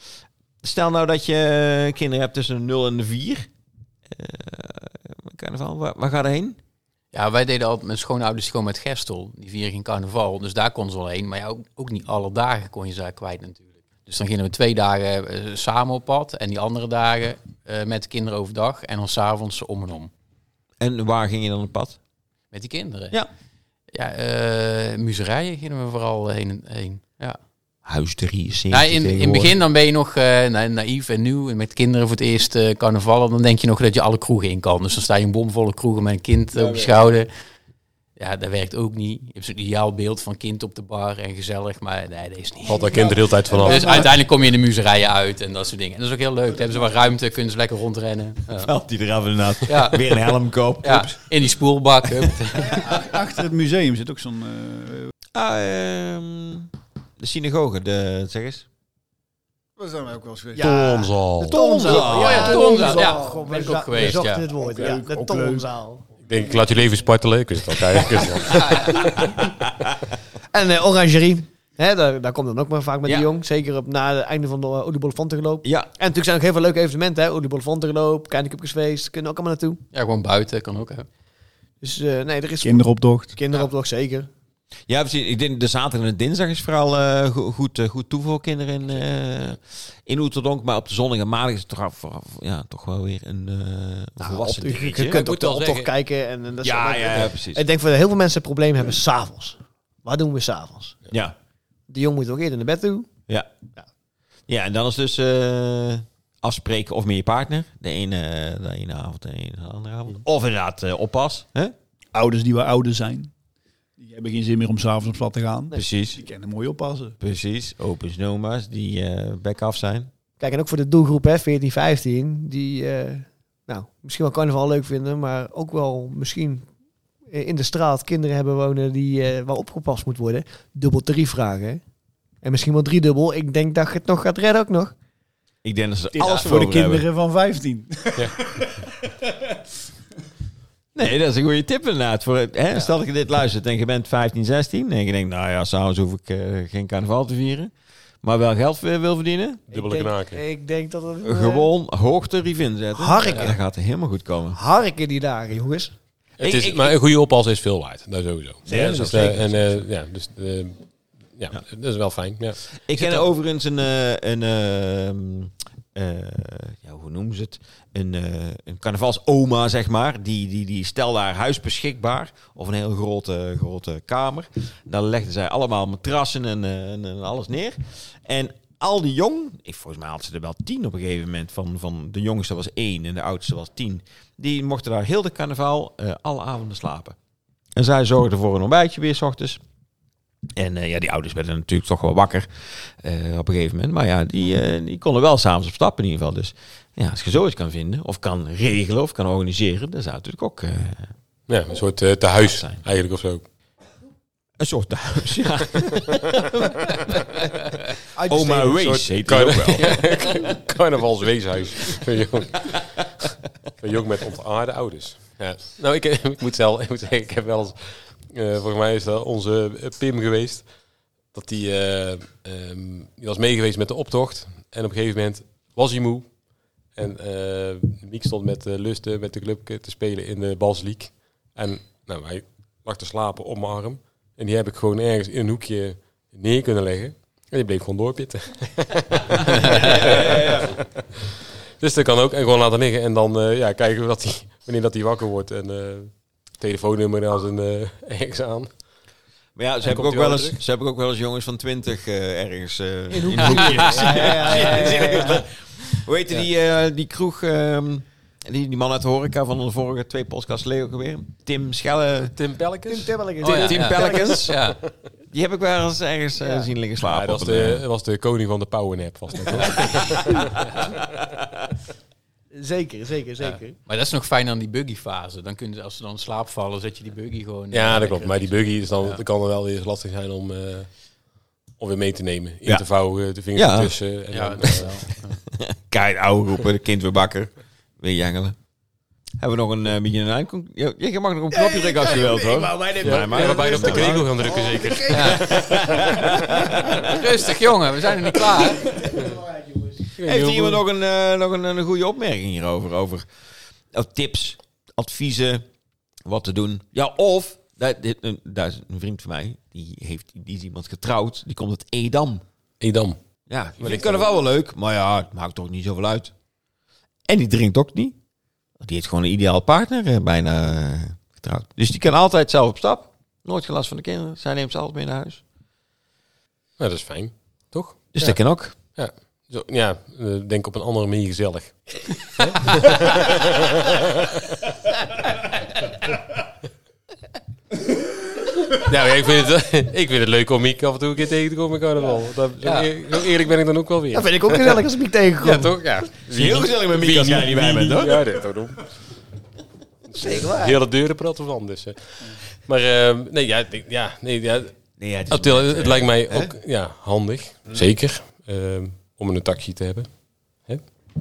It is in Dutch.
Stel nou dat je kinderen hebt tussen de 0 en de 4. Eh, carnaval, waar, waar ga je heen? Ja, wij deden altijd mijn schoonouders gewoon met Gestel. Die vieren geen carnaval, dus daar kon ze wel heen. Maar ja, ook, ook niet alle dagen kon je ze daar kwijt natuurlijk. Dus dan gingen we twee dagen eh, samen op pad en die andere dagen eh, met de kinderen overdag. En dan s'avonds om en om En waar ging je dan op pad? met die kinderen. Ja. Ja, eh muzerijen gingen we vooral heen. heen. Ja. Huis 3, Nou, in, in het begin dan ben je nog eh, na- naïef en nieuw. En met kinderen voor het eerst eh carnaval. Dan denk je nog dat je alle kroegen in kan. Dus dan sta je een bomvolle kroegen met een kind eh, op je schouder. Ja, dat werkt ook niet. Je hebt zo'n ideaal beeld van kind op de bar en gezellig. Maar nee, dat is niet. Valt dat kind er de hele tijd vanaf. Dus uiteindelijk kom je in de muzerijen uit en dat soort dingen. En dat is ook heel leuk. Dan hebben ze wat ruimte, kunnen ze lekker rondrennen. Ja. Haalt die eraf inderdaad. Ja. Weer een helm koop. Ja, in die spoelbak. hup. Achter het museum zit ook zo'n... eh Ah, ehm, de synagoge, de, zeg eens. Ah, waar zijn wij ook wel eens geweest? Ja. Tonzaal. De tonzaal. Oh ja, de tonzaal. Ja, God, ben ik we ook za- geweest, We zochten ja. het woord. Ook Ja, leuk, de ook leuk. tonzaal. Ik denk, ik laat jullie even spartelen. Is dat eigenlijk? En eh, orangerie. Hè, daar, daar komt dan ook maar vaak met Ja. de jong. Zeker op, na het einde van de uh, Oliebollefantengeloop. En Ja, natuurlijk zijn er ook heel veel leuke evenementen. hè. Oliebollefantengeloop, Kijnekupjesfeest. Kunnen ook allemaal naartoe. Ja, gewoon buiten kan ook. Hè. Dus eh, nee, er is... Kinderoptocht. Kinderopdracht, zeker. ja precies. Ik denk de zaterdag en de dinsdag is vooral eh, go- goed, eh, goed toe voor kinderen in, eh in Oeterdonk. Maar op de zondag en maandag is het toch, af- af- ja, toch wel weer een eh volwassen je, je dingetje. kunt moet op de wel optocht zeggen. kijken. En, en dat is ja, ook- ja, ja, precies. Ik denk dat heel veel mensen het probleem hebben s'avonds. Wat doen we s'avonds? Ja, De jong moet ook eerder naar bed toe. ja. Ja. Ja, en dan is dus eh, afspreken of met je partner. De ene, de ene avond en de ene- de andere avond. Of inderdaad eh, oppas. Hè? Ouders die wel ouder zijn. Die hebben geen zin meer om s'avonds op pad te gaan. Dus Precies. Die kunnen mooi oppassen. Precies. Open noma's die eh back af zijn. Kijk, en ook voor de doelgroep hè, 14, 15, die eh, nou, misschien wel carnaval leuk vinden, maar ook wel misschien eh, in de straat kinderen hebben wonen die eh wel opgepast moet worden. Dubbel tarief vragen. hè. En misschien wel driedubbel. Ik denk dat je het nog gaat redden ook nog. Ik denk dat ze Dit alles is voor de erover hebben. kinderen van 15. Nee, dat is een goede tip inderdaad. Voor, het- hè, Stel dat je dit luistert en je bent 15, 16 en je denkt, nou ja, s'avonds hoef ik eh, geen carnaval te vieren, maar wel geld eh, wil verdienen. Dubbele ik denk, knaken. Ik denk dat het... eh, Gewoon hoog tarief inzetten. Harken. Ja, dat gaat helemaal goed komen. eh, Harken die dagen, jongens. Het Ik- is, ik- maar een goede oppas is veel waard. Dat sowieso. Nee, Ja, dat dus, is ook eh, en, zeker. eh, ja, dus, eh, ja, dat is wel fijn. Ja. Ik ken overigens een, eh, een, eh, eh, ja, hoe noemen ze het? Een, eh een carnavalsoma, zeg maar. Die, die, die stelde haar huis beschikbaar. Of een heel grote, grote kamer. Daar legden zij allemaal matrassen en, eh, en, en alles neer. En al die jong, ik, volgens mij had ze er wel tien op een gegeven moment. Van, van de jongste was één en de oudste was tien. Die mochten daar heel de carnaval eh, alle avonden slapen. En zij zorgden voor een ontbijtje weer s ochtends. En eh, ja, die ouders werden natuurlijk toch wel wakker eh, op een gegeven moment. Maar ja, die, eh, die konden wel s'avonds op stap in ieder geval. Dus ja, als je zoiets kan vinden, of kan regelen, of kan organiseren, dan zou het natuurlijk ook eh, Ja, een soort eh tehuis zijn. eigenlijk of zo. een soort thuis. Ja. Uitbesteding. Oma Een Wees soort heet die ook wel. carna- Carnavalsweeshuis. Weet je ook. Weet je ook met ontaarde ouders. Ja. Nou, ik, ik, moet wel, ik moet zeggen, ik heb wel eens... eh, volgens mij is dat onze eh, Pim geweest. Dat die, eh, ehm, die was meegeweest met de optocht. En op een gegeven moment was hij moe. En eh Miek stond met eh, Lusten, met de club te spelen in de Balsliek. En nou, hij lag te slapen op mijn arm. En die heb ik gewoon ergens in een hoekje neer kunnen leggen. En die bleef gewoon doorpitten. Dus dat kan ook. En gewoon laten liggen. En dan eh, ja, kijken we dat die, wanneer dat hij wakker wordt. En eh, telefoonnummer als een eh ex aan. Maar ja, ze En heb, ik komt ook hij wel wel eens, terug? ze heb ik ook wel eens jongens van 20 eh, ergens eh, in hoekjes. een hoekje. Ja, ja, ja, ja, ja, ja. Hoe heette die, eh, die kroeg, ehm, die, die man uit de horeca van de vorige twee podcasts, Leo ook weer? Tim Schelle, Tim Pelkens? Tim Tebbeling. Oh, ja. Tim Pelicans. Ja. Die heb ik wel eens ergens eh, Ja. zien liggen slapen. Ja, dat was op een, de, eh, dat was de koning van de powernap. Was dat, hoor. Zeker, zeker, zeker. Maar dat is nog fijn aan die buggy-fase. Dan kunnen ze, als ze dan in slaap vallen, zet je die buggy gewoon... eh, ja, dat klopt. lekker. Maar die buggy is dan, dat kan wel eens lastig zijn om, eh, om weer mee te nemen. In Ja. te vouwen, de vingers Ja. ertussen. En Ja, dan, dat is eh, wel. Kijk, ouwe roepen, de kind weer bakker. Weer jangelen. Hebben we nog een eh, beetje een eindcon- Ja, Je mag nog een knopje drukken als je wilt, hoor. ja, maar waarbij je op de kregel gaan drukken zeker. Rustig, jongen. We zijn er niet klaar. Heeft iemand nog een, eh, nog een, een goede opmerking hierover? Over oh, tips, adviezen, wat te doen. Ja, of, daar, dit, een- daar is een vriend van mij, die, heeft, die is iemand getrouwd, die komt uit Edam. Edam. Ja, Maar ik ik- kan er wel wel leuk, maar ja, het maakt toch niet zoveel uit. En die drinkt ook niet. Die heeft gewoon een ideaal partner eh, bijna eh, getrouwd. Dus die kan altijd zelf op stap. Nooit gelast van de kinderen. Zij neemt ze altijd mee naar huis. Nou, dat is fijn. Toch? Dus dat kan ook. Ja. Zo, ja, eh, denk op een andere manier gezellig. nou, ja, ik vind, het, ik vind het leuk om Miek af en toe een keer tegen te komen in carnaval. Dat, zo, Ja. eer- zo eerlijk ben ik dan ook wel Dat weer. vind ik ook gezellig als ik niet tegenkom. Ja, toch? Ja. heel gezellig met Mieke als jij niet bij bent, hoor. Ja, dat ook. Zeker waar. Heel de deuren praten van, dus. eh. Maar eh, nee, ja, ik denk- ja, nee, ja, Nee, ja, het is- Abdil, het lijkt mij ook ja, handig. Zeker. eh, om een taxi te hebben.